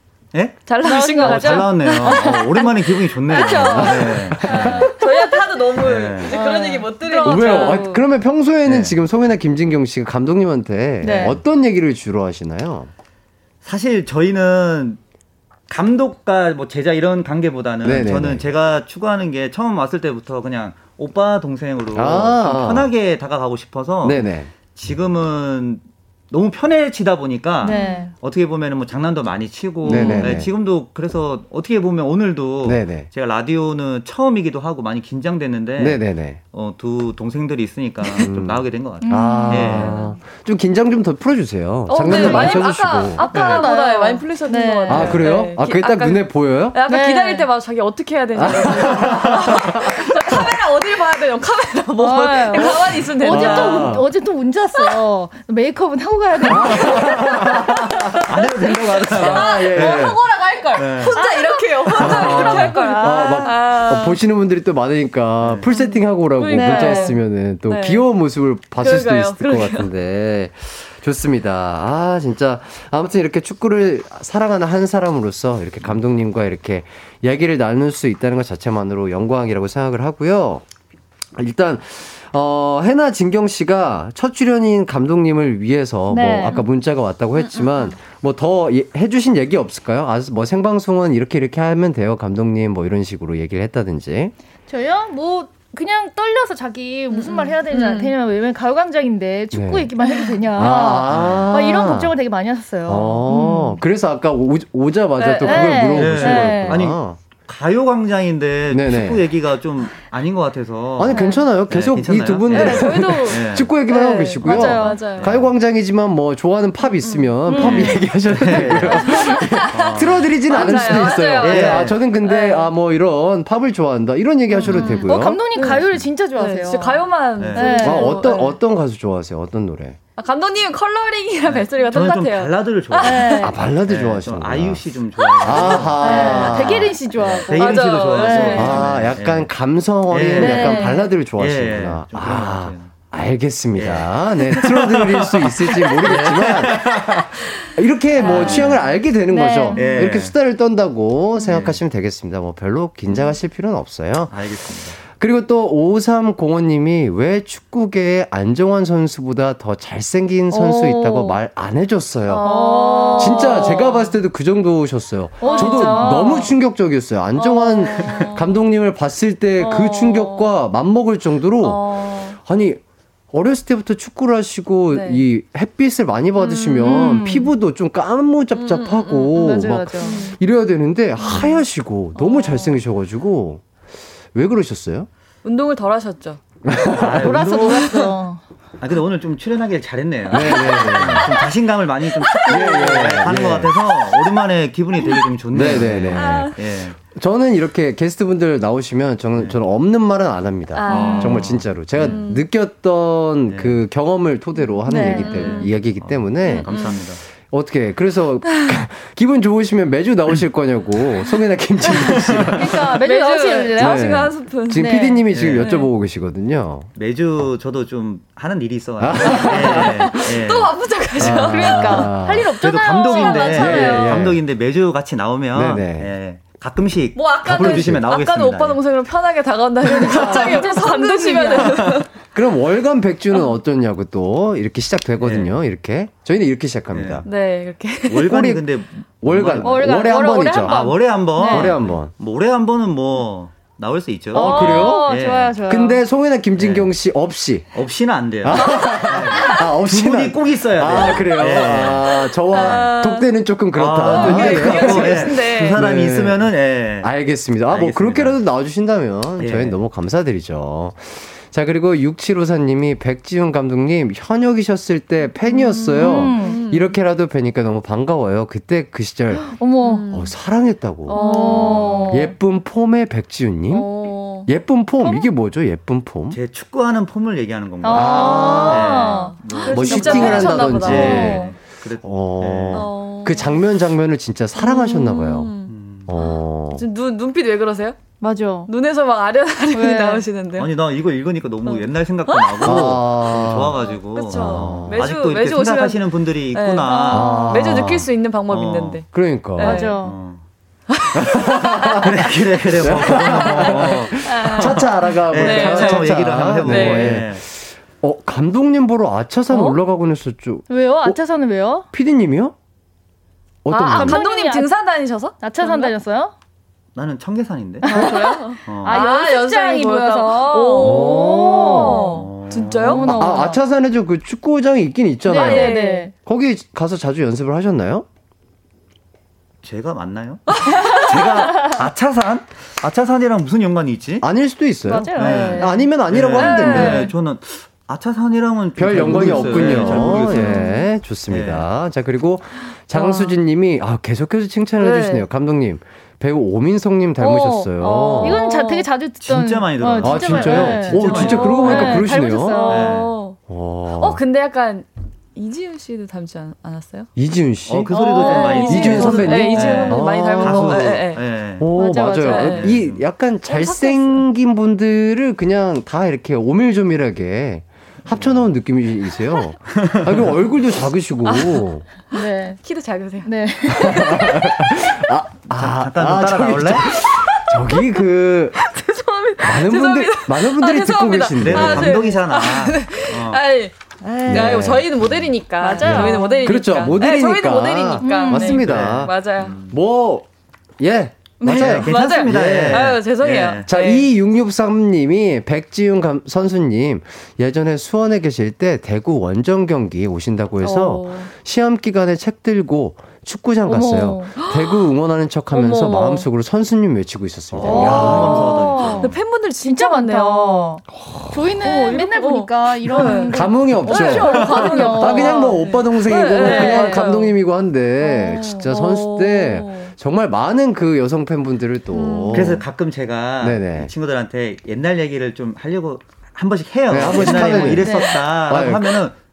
예? 잘 나오신 거 어, 같죠? 잘 나왔네요. 어, 오랜만에 기분이 좋네요. 그렇죠. 네. 저희한테 하도 너무 네. 이제 그런 얘기 못 들으니까. 왜요? 아, 그러면 평소에는 네. 지금 송혜나 김진경 씨가 감독님한테 네. 어떤 얘기를 주로 하시나요? 사실 저희는 감독과 뭐 제자 이런 관계보다는 네네네. 저는 제가 추구하는 게 처음 왔을 때부터 그냥 오빠 동생으로 아~ 편하게 다가가고 싶어서 네네. 지금은 너무 편해지다 보니까 네. 어떻게 보면은 뭐 장난도 많이 치고 네, 지금도 그래서 어떻게 보면 오늘도 네네. 제가 라디오는 처음이기도 하고 많이 긴장됐는데 어, 두 동생들이 있으니까 음. 좀 나오게 된 것 같아요. 아~ 네. 좀 긴장 좀 더 풀어주세요. 어, 장난도 네. 많이 쳐주시고. 아까 보다 많이 풀리셨던 것 같아요. 아 그래요? 아 그게 딱 눈에 보여요? 약간 기다릴 때마다 자기 어떻게 해야 되지? 카메라 어딜 봐야 돼요? 카메라 뭐 아, 가만히 있으면 되나? 어제 또 어제 또 왔어요. 메이크업은 하고 가야 돼. 안 해도 된다고 하더라고요. 아, 예. 어, 하고라고 할 걸. 네. 혼자 이렇게요. 혼자 아, 이렇게 할 걸. 아, 막 아. 어, 보시는 분들이 또 많으니까 풀 세팅 하고 오라고 네. 문자 했으면은 또 네. 귀여운 모습을 봤을 그러니까요. 수도 있을 그러니까요. 것 같은데. 좋습니다. 아, 진짜. 아무튼 이렇게 축구를 사랑하는 한 사람으로서 이렇게 감독님과 이렇게 이야기를 나눌 수 있다는 것 자체만으로 영광이라고 생각을 하고요. 일단, 어, 해나 진경 씨가 첫 출연인 감독님을 위해서 뭐 네. 뭐 아까 문자가 왔다고 했지만 뭐 더 해주신 얘기 없을까요? 아, 뭐 생방송은 이렇게 이렇게 하면 돼요, 감독님 뭐 이런 식으로 얘기를 했다든지. 저요? 뭐 그냥 떨려서 자기 무슨 말 해야 되냐, 음. 되냐, 왜냐면 가요광장인데 축구 네. 얘기만 해도 되냐. 아~ 이런 걱정을 되게 많이 하셨어요. 어, 음. 그래서 아까 오, 자마자 네, 또 그걸 네. 물어보신 네. 거예요. 아니, 가요광장인데 네네. 축구 얘기가 좀 아닌 것 같아서. 아니 괜찮아요. 네, 계속 네, 이두 분들 네, 저희도 네. 축구 얘기만 하고 네, 계시고요. 맞아요, 맞아요. 가요광장이지만 뭐 좋아하는 팝 있으면 음. 팝 음. 얘기하셔도 돼요. 아. 틀어드리진 않을 수도 있어요. 맞아요, 예, 아, 저는 근데 아 뭐 이런 팝을 좋아한다 이런 얘기하셔도 음. 되고요. 어, 감독님 가요를 진짜 좋아하세요. 진짜 가요만. 아, 어떤 어떤 가수 좋아하세요? 어떤 노래? 아, 감독님은 컬러링이랑 벨소리가 똑같아요. 저는 발라드를 좋아해요. 네. 아 발라드 네, 좋아하시는 아이유 씨 좀 좋아해요. 아하. 네. 백예린 씨 좋아하고. 백예린 씨도 좋아하고. 네. 아 약간 감성 어린 네. 약간 발라드를 좋아하시는구나. 아. 알겠습니다. 네, 틀어드릴 수 있을지 모르겠지만, 이렇게 뭐 아. 취향을 알게 되는 네. 거죠. 네. 이렇게 수다를 떤다고 생각하시면 되겠습니다. 뭐 별로 긴장하실 필요는 없어요. 알겠습니다. 그리고 또 5305님이 왜 축구계에 안정환 선수보다 더 잘생긴 선수 있다고 말 안 해줬어요. 아. 진짜 제가 봤을 때도 그 정도셨어요. 오, 저도 진짜? 너무 충격적이었어요. 안정환 어. 감독님을 봤을 때그 어. 충격과 맞먹을 정도로 어. 아니 어렸을 때부터 축구를 하시고 네. 이 햇빛을 많이 받으시면 음. 피부도 좀 까무잡잡하고 음, 음, 음, 음. 맞아, 막 맞아. 이래야 되는데 하얗시고 너무 어. 잘생기셔가지고 왜 그러셨어요? 운동을 덜 하셨죠. 아, 놀았어, 놀았어. 아 근데 오늘 좀 출연하길 잘했네요. 네, 네, 네. 좀 자신감을 많이 좀 네, 네, 네, 하는 것 같아서 오랜만에 기분이 되게 좀 좋네요. 네, 네, 네. 아. 예. 저는 이렇게 게스트분들 나오시면 저는 저는 없는 말은 안 합니다. 아. 정말 진짜로 제가 음. 느꼈던 그 경험을 토대로 하는 얘기 때, 이야기이기 때문에 음, 감사합니다. 어떻게 그래서 기분 좋으시면 매주 나오실 거냐고 송혜나 김진경 씨. 그러니까 매주, 매주 나오실래요? 네. 한 스푼. 지금 네. PD님이 지금 네. 여쭤보고 계시거든요. 매주 저도 좀 하는 일이 있어가지고 네. 네. 또 바쁜 척하죠. 아, 그러니까 할 일 없잖아요. 그래도 감독인데 감독인데 매주 같이 나오면. 네. 가끔씩 뭐 아까는 주시면 나오겠습니다. 아까는 오빠 동생으로 편하게 다가온다 니 갑자기 또 감독이면 그럼 월간 백주는 어떠냐고 또 이렇게 시작되거든요. 네. 이렇게 저희는 이렇게 시작합니다. 네, 네 이렇게 월간이 근데 월간, 월간 월에 한 번이죠. 아 월에 한 번. 네. 월에 한 번. 뭐 월에 한 번은 뭐 나올 수 있죠. 어, 그래요? 네. 좋아요, 좋아요. 근데 송혜나 김진경 씨 없이 없이는 안 돼요. 아, 아 없이 두 분이 꼭 있어야 돼요. 아 그래요. 네. 아, 저와 아... 독대는 조금 그렇다. 아, 네, 네. 두 사람이 네. 있으면은 예. 알겠습니다. 아, 뭐 그렇게라도 나와 주신다면 예. 저희는 너무 감사드리죠. 자, 그리고 6754님이 백지훈 감독님 현역이셨을 때 팬이었어요. 음. 이렇게라도 뵈니까 너무 반가워요. 그때 그 시절 어머 어, 사랑했다고. 어. 예쁜 폼의 백지훈님. 어. 예쁜 폼 이게 뭐죠? 예쁜 폼? 제 축구하는 폼을 얘기하는 건가요? 아. 네. 뭐, 뭐 슈팅을 한다든지. 네. 그랬, 어. 네. 그 장면 장면을 진짜 사랑하셨나 봐요. 음. 어. 눈 눈빛 왜 그러세요? 맞아. 눈에서 막 아련아련이 나오시는데요. 아니 나 이거 읽으니까 너무 어. 옛날 생각도 나고 아~ 좋아가지고. 그렇죠. 매주 아직도 이렇게 매주 생각하시는 분들이 있구나. 네. 아~ 매주 느낄 수 있는 방법이 어. 있는데. 그러니까. 네. 맞아. 어. 그래 그래 그래 뭐, 뭐. 차차 알아가고 네, 차차, 차차 얘기를 한번 해보고. 네. 예. 어 감독님 보러 아차산 어? 올라가곤 했었죠. 왜요? 아차산은 왜요? 피디님이요? 어떤 아, 감독님 등산 다니셔서? 아차산 다녔어요? 나는 청계산인데. 아, 저요? 어. 아, 아 연습장이 보여서. 오. 오. 진짜요? 아, 아차산에 좀 그 축구장이 있긴 있잖아요. 네네. 네. 거기 가서 자주 연습을 하셨나요? 제가 맞나요? 제가 아차산? 아차산이랑 무슨 연관이 있지? 아닐 수도 있어요. 맞아요. 네. 네. 아니면 아니라고 네. 하면 됩니다. 네. 저는 아차산이랑은 별 연관이 없군요. 예, 좋습니다. 네. 자, 그리고 장수진 님이 아, 계속해서 칭찬을 네. 해주시네요. 감독님. 배우 오민성님 닮으셨어요. 어, 어. 이건 자, 되게 자주 듣던. 진짜 많이 들어요. 어, 아 진짜요? 네. 오 진짜 그러고 보니까 네, 그러시네요. 닮으셨어요. 어 근데 약간 이지훈 씨도 닮지 않, 았어요 이지훈 씨? 어, 그 소리도 좀 많이. 이지훈 선배님? 네, 이지훈 네. 많이 닮은 거. 네, 네. 오, 맞아, 맞아요. 맞아요. 이 약간 잘생긴 분들을 그냥 다 이렇게 오밀조밀하게 합쳐놓은 느낌이세요. 아, 그 얼굴도 작으시고. 네. 키도 작으세요. 네. 아, 아, 아, 따라 나올래? 저기 그 죄송합니다. 많은 분들 많은 분들이 아, 듣고 계신데 아, 감독이잖아. 어. 아이. 네. 저희는 모델이니까. 맞아요. 저희는 모델이니까. 그렇죠. 모델이니까. 네, 저희는 모델이니까. 음, 맞습니다. 네, 맞아요. 뭐, 예. 네, 맞아요. 괜찮습니다. 예. 아유, 죄송해요. 예. 자, 네. 2663님이 백지윤 감, 선수님 예전에 수원에 계실 때 대구 원정 경기 오신다고 해서 오. 시험 기간에 책 들고 축구장 갔어요. 어머. 대구 응원하는 척 하면서 마음속으로 선수님 외치고 있었습니다. 야 감사하다. 팬분들 진짜 많네요. 저희는 어, 맨날 어. 보니까 이런 네. 감흥이 없죠. 아 그냥 뭐 오빠 동생이고 네, 뭐 그냥 네. 감독님이고 한데 어. 진짜 선수 때 정말 많은 그 여성 팬분들을 또 음. 그래서 가끔 제가 네네. 친구들한테 옛날 얘기를 좀 하려고 한 번씩 해요. 네, 한 번씩 옛날에 뭐 이랬었다라고 네. 하면은